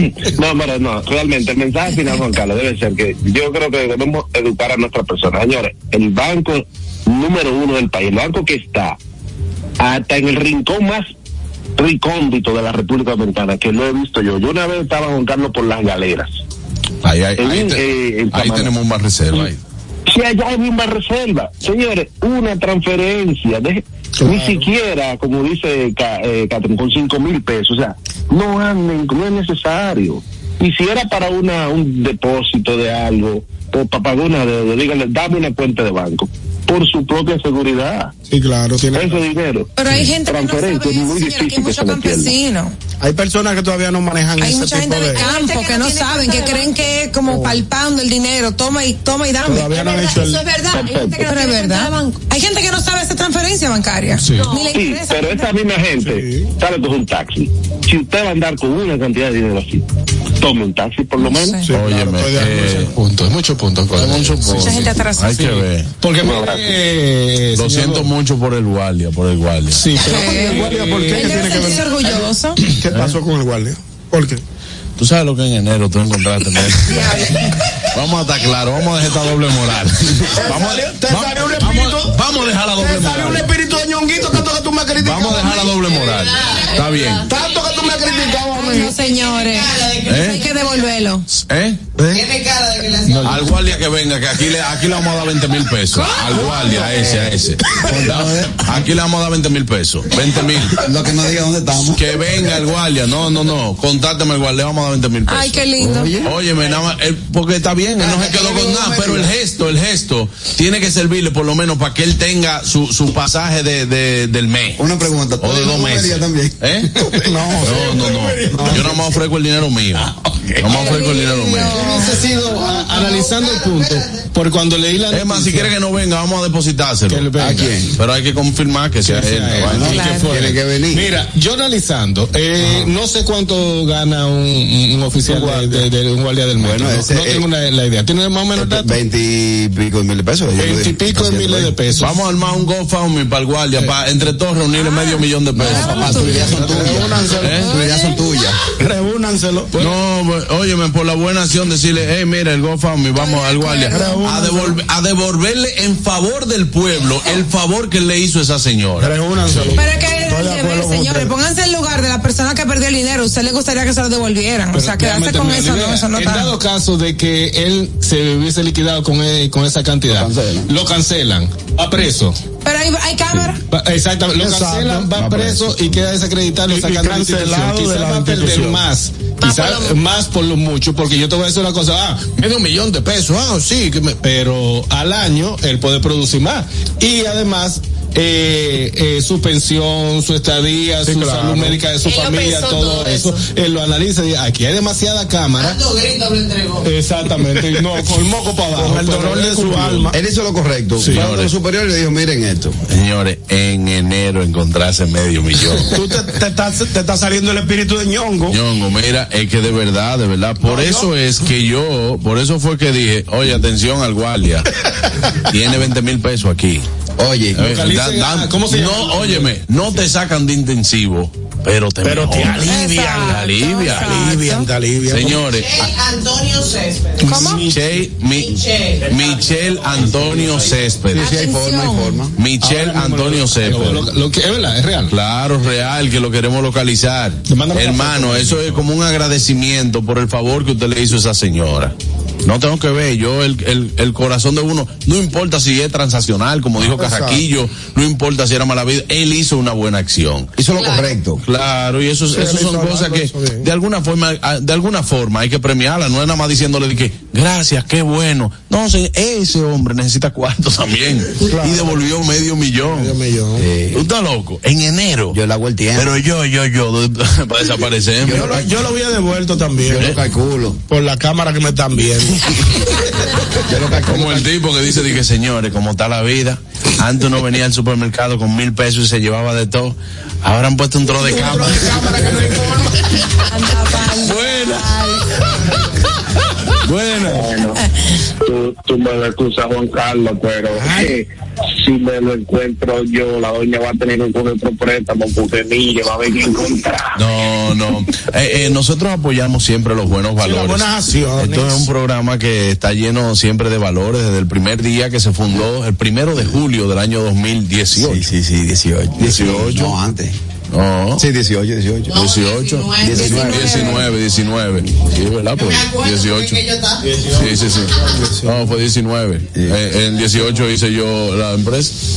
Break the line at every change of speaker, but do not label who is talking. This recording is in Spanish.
no, pero no, realmente el mensaje final, Juan Carlos, debe ser que yo creo que debemos educar a nuestras personas. Señores, el banco número uno del país, el banco que está hasta en el rincón más recóndito de la República Dominicana, que lo he visto yo. Yo una vez estaba Juan Carlos por las galeras.
Ahí, ahí,
En
ahí
un,
te-
eh,
ahí tenemos más reserva. Ahí.
Si allá hay misma reserva, señores, una transferencia, de, ni siquiera, como dice Ca- eh, Catherine, con cinco mil pesos, o sea, no anden, no es necesario. Y si era para una un depósito de algo, o para pagar una deuda, díganle, dame una cuenta de banco, por su propia seguridad.
Sí, claro, tiene.
Ese dinero.
Pero hay gente que no sabe
es muy
señora, que hay muchos campesinos.
Hay personas que todavía no manejan
Hay
ese
mucha
tipo
gente
de.
campo que no saben, que creen que es como palpando el dinero, toma y toma y dame.
Todavía no han hecho el.
Eso es verdad. Hay gente que no
Pero es verdad. Hay gente que no sabe hacer transferencia bancaria.
Sí.
Ni le
Sí,
interesa.
pero esa misma gente sale con un taxi. Si usted va a andar con una cantidad de dinero así, tome un taxi por lo
No
menos.
Sí, claro, acuerdo.
eh,
puntos, muchos puntos. con
mucho.
Mucha gente atrasada.
Hay que ver.
Porque
No,
mire,
mucho por el guardia, por el guardia.
Sí, pero
Eh,
guardia, ¿por qué? ¿Qué
debe
tiene que
sentirse
ver?
orgulloso.
¿Qué pasó con el guardia? ¿Por qué?
Tú sabes lo que en enero tú encontraste. ¿no? vamos a estar claros, vamos a dejar esta doble moral. Vamos, a-
Te
va-
salió un
vamos,
espíritu.
vamos a dejar la doble
Te salió un
moral.
espíritu de ñonguito tanto que tú me has criticado.
Vamos a dejar la doble moral. Está bien.
Tanto que tú me has criticado a mí.
no, señores.
¿Eh?
Hay que devolverlo.
¿Eh? Al guardia que venga, que aquí le, aquí le vamos a dar 20 mil pesos. Al guardia, a ese, a ese. Aquí le vamos a dar 20 mil pesos. 20 mil.
Lo que no diga dónde estamos.
Que venga el guardia. No, no, no. Contáctame el guardia, le vamos a dar 20 mil pesos.
Ay, qué lindo.
Óyeme, nada más, él- porque está bien, él no se quedó con nada, pero el gesto, el gesto, tiene que servirle por lo menos para que él tenga su, su pasaje de, de- del mes.
Una pregunta.
O de dos
¿tú
meses.
también?
¿Eh? No, no, no. Yo no me ofrezco el dinero mío. Ofrezco el dinero mío.
hubiese sido a- analizando el punto, por cuando leí la
Es más, si quiere que no venga, vamos a depositárselo. ¿A quién? Pero hay que confirmar que sea él.
Tiene que venir.
Mira, yo analizando, eh, no sé cuánto gana un, oficial de, un guardia del metro. No,
eh,
tengo la idea. ¿Tiene más o menos datos?
Veinti y pico de mil de pesos.
Veinte y pico de miles de pesos.
Vamos a armar un GoFundMe para el guardia, para entre todos reunirle medio millón de pesos.
Papá, tus ideas son tuyas.
¿Eh?
Tus ideas son tuyas.
Reúnanselo.
No, óyeme, por la buena acción decirle, hey, mira, el GoFundMe, vamos al guardia. A, devolver- a devolverle en favor del pueblo el favor que le hizo esa señora.
Pero es que,
con
señores, pónganse en lugar de la persona que perdió el dinero. ¿Usted le gustaría que se lo devolvieran? o sea, quedarse con eso, no, eso no
En
está.
dado caso de que él se hubiese liquidado con, eh, con esa cantidad,
Lo cancelan.
lo cancelan, va preso.
Pero hay, hay cámara.
Exactamente, lo
Exacto.
cancelan, va
Va
preso y queda desacreditado,
Y- y
sacan la institución. Quizás va a perder más,
Más
quizás
por lo-
más por lo mucho, porque yo te voy a decir una cosa, ah, medio millón de pesos, ah, sí, que me- pero al año él puede producir más. Y además, eh, eh, su pensión, su estadía,
Sí,
su
claro.
salud médica de su
lo
familia, todo,
todo
eso,
eso.
él lo analiza y dice, aquí hay demasiada cámara. Exactamente, y no, con el moco para abajo.
Con el dolor de su alma.
Él hizo lo correcto. Superiores y le dijo, miren esto.
Señores, en enero encontrarse medio millón.
Tú te, te estás, te está saliendo el espíritu de ñongo.
Ñongo, mira, es que de verdad, de verdad, por eso es que yo, por eso fue que dije, oye, atención al guardia, tiene 20 mil pesos aquí.
Oye,
Eh, Dan-
¿cómo se llama?
No, óyeme, no te sacan de intensivo, pero te,
Pero te alivian.
Te alivian.
Alivian, te alivian.
Señores,
Antonio Céspedes.
¿Cómo?
Michelle, mi-
Michelle.
Michelle Antonio Céspedes.
sí hay forma, hay forma.
Michelle Antonio Céspedes.
lo- lo que es verdad, es real.
Claro, real, que lo queremos localizar. Hermano, eso es como un agradecimiento por el favor que usted le hizo a esa señora. No tengo que ver, yo el, el, el corazón de uno, no importa si es transaccional, como dijo
Exacto.
Carraquillo, no importa si era mala vida, él hizo una buena acción.
Hizo lo correcto.
Claro, y eso,
Sí,
eso son
hizo
cosas
algo,
que de alguna forma, ah, de alguna forma hay que premiarla, no es nada más diciéndole de que gracias, qué bueno. No, se- ese hombre necesita cuarto también.
Claro.
Y devolvió medio millón.
Medio millón.
¿Tú estás loco? En enero.
Yo le hago el tiempo.
Pero yo, yo, yo, para desaparecer.
Yo lo, yo lo había devuelto también.
yo lo calculo.
Por la cámara que me están viendo.
Como el tipo que dice, dije, señores, como está la vida. Antes uno venía al supermercado con mil pesos y se llevaba de todo. Ahora han puesto un tro de cámara. Buena. Buena.
Tú, tú me lo excusas, Juan Carlos, pero eh, si me lo encuentro yo, la doña va a tener que coger otro préstamo porque mire, va a haber que encontrar.
No, no. Eh, eh, nosotros apoyamos siempre los buenos valores.
buenas acciones.
Esto es un programa que está lleno siempre de valores desde el primer día que se fundó, el primero de julio del año 2018.
Sí, sí, sí, 18.
18.
No, antes.
No.
Sí, 18, 18.
18, 19, 19, 19. Sí, ¿verdad? Pues 18. Sí, sí, sí. No, fue 19. Eh, en 18 hice yo la empresa.